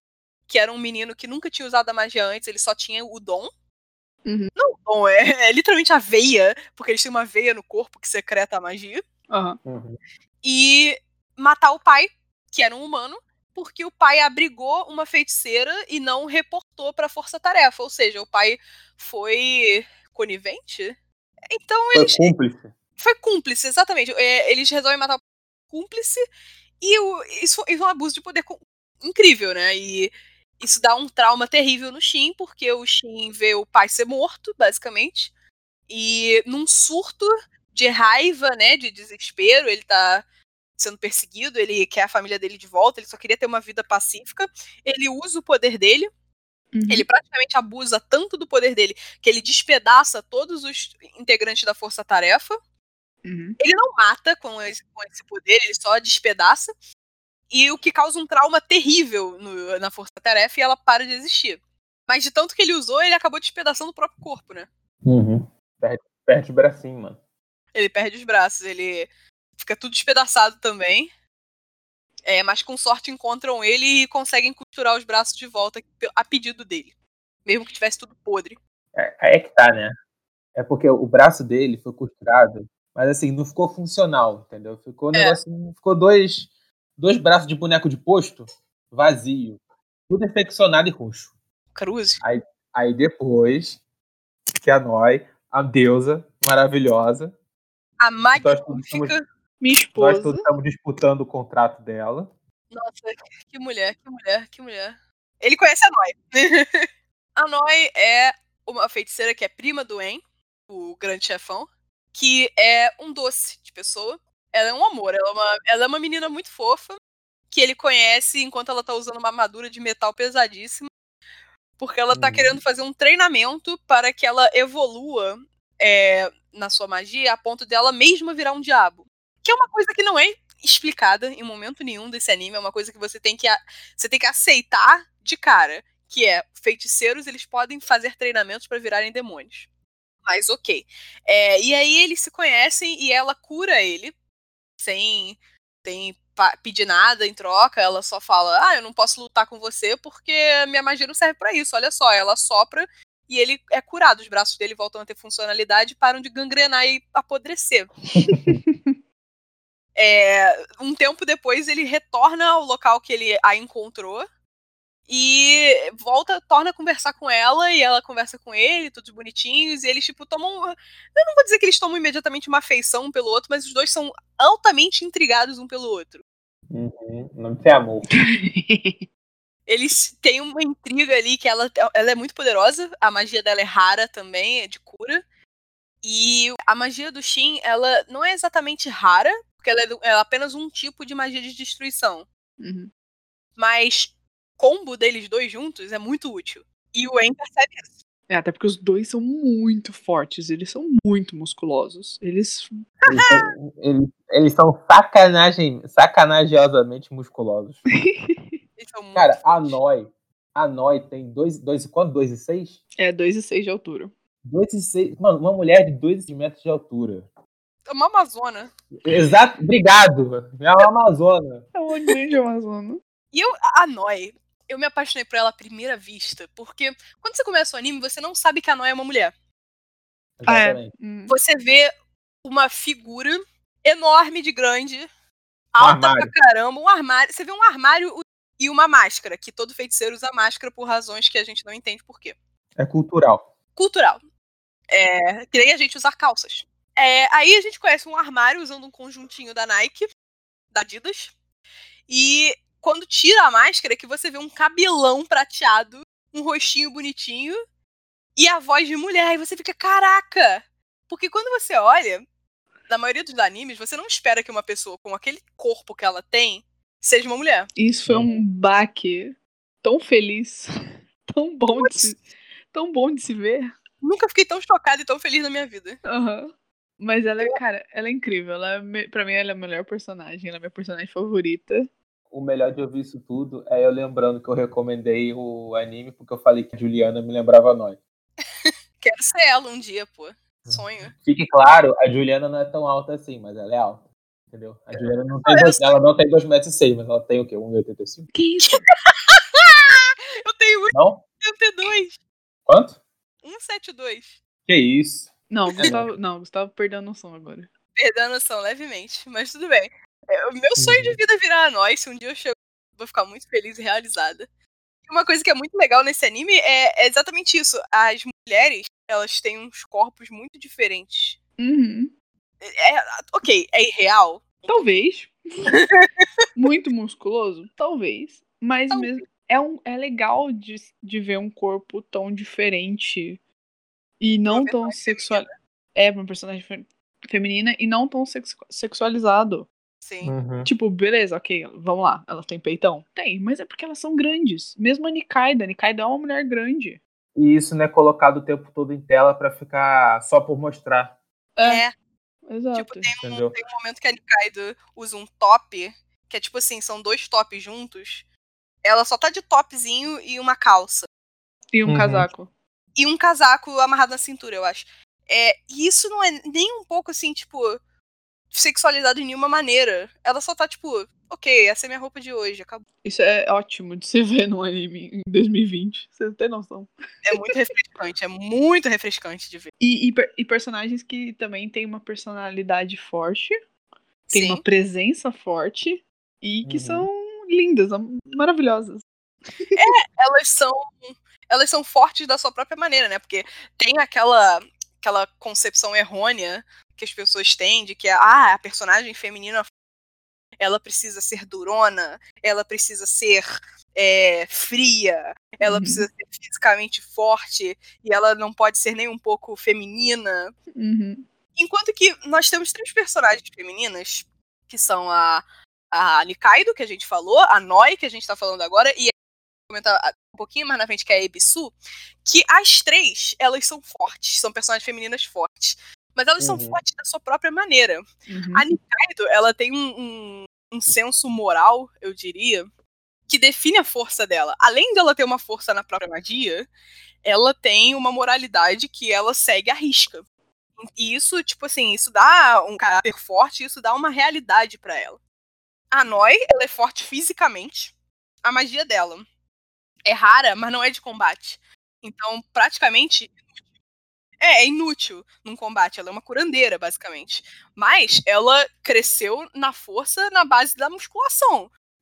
que era um menino que nunca tinha usado a magia antes, ele só tinha o dom. Uhum. Não o dom, é, é literalmente a veia, porque eles têm uma veia no corpo que secreta a magia. Aham. Uhum. E matar o pai, que era um humano, porque o pai abrigou uma feiticeira e não reportou pra força-tarefa. Ou seja, o pai foi conivente? Então Foi eles cúmplice. foi cúmplice, exatamente. É, eles resolvem matar o cúmplice e o- isso, isso é um abuso de poder com- incrível, né? E isso dá um trauma terrível no Shin, porque o Shin vê o pai ser morto, basicamente, e num surto de raiva, né, de desespero, ele tá sendo perseguido, ele quer a família dele de volta, ele só queria ter uma vida pacífica, ele usa o poder dele Uhum. ele praticamente abusa tanto do poder dele que ele despedaça todos os integrantes da força-tarefa. Uhum. Ele não mata com esse, com esse poder, ele só despedaça. E o que causa um trauma terrível no- na força-tarefa e ela para de existir. Mas de tanto que ele usou, ele acabou despedaçando o próprio corpo, né? Uhum. Perde, perde o bracinho, mano. Ele perde os braços, ele fica tudo despedaçado também. É, mas com sorte encontram ele e conseguem costurar os braços de volta a pedido dele. Mesmo que tivesse tudo podre. É, aí é que tá, né? É porque o braço dele foi costurado, mas assim, não ficou funcional, entendeu? Ficou um É. negócio. Ficou dois, dois braços de boneco de posto vazio. Tudo infeccionado e roxo. Cruz. Aí depois, que a Noi, a deusa maravilhosa, A nós magnífica. estamos, Minha nós esposa. todos estamos disputando o contrato dela. Nossa, que mulher, que mulher, que mulher. Ele conhece a Noi. a Noi é uma feiticeira que é prima do En, o grande chefão, que é um doce de pessoa. Ela é um amor, ela é uma, ela é uma menina muito fofa, que ele conhece enquanto ela tá usando uma armadura de metal pesadíssima, porque ela tá Uhum. querendo fazer um treinamento para que ela evolua é, na sua magia a ponto dela mesma virar um diabo. Que é uma coisa que não é explicada em momento nenhum desse anime, é uma coisa que você tem que, você tem que aceitar de cara, que é feiticeiros eles podem fazer treinamentos para virarem demônios. Mas ok. É, e aí eles se conhecem e ela cura ele sem, sem pedir nada em troca, ela só fala: Ah, eu não posso lutar com você porque minha magia não serve para isso. Olha só, ela sopra e ele é curado. Os braços dele voltam a ter funcionalidade e param de gangrenar e apodrecer. é, um tempo depois, ele retorna ao local que ele a encontrou e volta, torna a conversar com ela, e ela conversa com ele, todos bonitinhos, e eles, tipo, tomam. Eu não vou dizer que eles tomam imediatamente uma afeição um pelo outro, mas os dois são altamente intrigados um pelo outro. Uhum. Não tem amor. eles têm uma intriga ali que ela, ela é muito poderosa, a magia dela é rara também, é de cura. E a magia do Shin, ela não é exatamente rara, porque ela é, é apenas um tipo de magia de destruição. Uhum. Mas combo deles dois juntos é muito útil. E o En percebe isso. É, até porque os dois são muito fortes, eles são muito musculosos. Eles. Eles, são, eles, eles são sacanagem, sacanagiosamente musculosos. Cara, a Noi. A Noi tem dois, dois, quanto? 2 e 6? É, 2 e 6 de altura. 2 e 6. Mano, uma mulher de 2 metros de altura. É uma Amazona. Exato, obrigado. É uma Amazona. É uma grande Amazona. E eu, a Noi, eu me apaixonei por ela à primeira vista, porque quando você começa o anime, você não sabe que a Noi é uma mulher. Exatamente. Ah, é. Você vê uma figura enorme de grande, alta armário. pra caramba, um armário. Você vê um armário e uma máscara, que todo feiticeiro usa máscara por razões que a gente não entende por quê. É cultural. Cultural. É, que nem a gente usar calças. É, aí a gente conhece um armário usando um conjuntinho da Nike, da Adidas. E quando tira a máscara, é que você vê um cabelão prateado, um rostinho bonitinho e a voz de mulher. E você fica, caraca! Porque quando você olha, na maioria dos animes, você não espera que uma pessoa com aquele corpo que ela tem seja uma mulher. Isso foi um baque tão feliz, tão bom de se, tão bom de se ver. Nunca fiquei tão chocada e tão feliz na minha vida. Aham. Mas ela é, cara, ela é incrível. Ela é, pra mim, ela é a melhor personagem. Ela é a minha personagem favorita. O melhor de ouvir isso tudo é eu lembrando que eu recomendei o anime porque eu falei que a Juliana me lembrava nós. Quero ser ela um dia, pô. Sonho. Fique claro, a Juliana não é tão alta assim, mas ela é alta. Entendeu? A Juliana não tem, dois, ela não tem 2,6 metros, e seis, mas ela tem o quê? 1,85? Que isso? Eu tenho Não? 1,72. Quanto? 1,72. Que isso? Não, Gustavo, não, Gustavo perdeu a noção agora. Perdendo a noção levemente, mas tudo bem. É, O meu sonho de vida é virar a nós. Se um dia eu chego, vou ficar muito feliz e realizada. E uma coisa que é muito legal nesse anime é, é exatamente isso. As mulheres, elas têm uns corpos muito diferentes. Uhum. É, ok, é irreal. Talvez. Muito musculoso? Talvez. Mas Talvez. mesmo. É, um, é legal de, de ver um corpo tão diferente e não tão sexual. É, uma personagem fe- feminina e não tão sex- sexualizado. Sim. Uhum. Tipo, beleza, ok, vamos lá. Elas têm peitão? Tem, mas é porque elas são grandes. Mesmo a Nikaida. A Nikaida é uma mulher grande. E isso não é colocado o tempo todo em tela pra ficar só por mostrar, É, Exato. tipo, tem um, entendeu? tem um momento que a Nikaido usa um top, que é tipo assim, são dois tops juntos. Ela só tá de topzinho e uma calça. E um Uhum. casaco. e um casaco amarrado na cintura, eu acho. É, e isso não é nem um pouco assim, tipo, sexualizado de nenhuma maneira. Ela só tá, tipo, ok, essa é minha roupa de hoje, acabou. Isso é ótimo de se ver num anime em 2020. Você tem noção. É muito refrescante, é muito refrescante de ver. E, e e personagens que também têm uma personalidade forte, têm Sim. uma presença forte e que Uhum. são lindas, maravilhosas. Elas são. Elas são fortes da sua própria maneira, né? Porque tem aquela, aquela concepção errônea que as pessoas têm de que ah, a personagem feminina ela precisa ser durona, ela precisa ser é, fria, ela Uhum. precisa ser fisicamente forte e ela não pode ser nem um pouco feminina. Uhum. Enquanto que nós temos três personagens femininas, que são a, a Nikaido, que a gente falou, a Noi, que a gente tá falando agora, e a comentar um pouquinho mais na frente, que é a Ebisu, que as três, elas são fortes, são personagens femininas fortes. Mas elas são Uhum. fortes da sua própria maneira. Uhum. A Nikaido, ela tem um, um, um senso moral, eu diria, que define a força dela. Além dela ter uma força na própria magia, ela tem uma moralidade que ela segue à risca. E isso, tipo assim, isso dá um caráter forte, isso dá uma realidade pra ela. A Noi, ela é forte fisicamente. A magia dela é rara, mas não é de combate. Então, praticamente. É, é inútil num combate. Ela é uma curandeira, basicamente. Mas ela cresceu na força na base da musculação.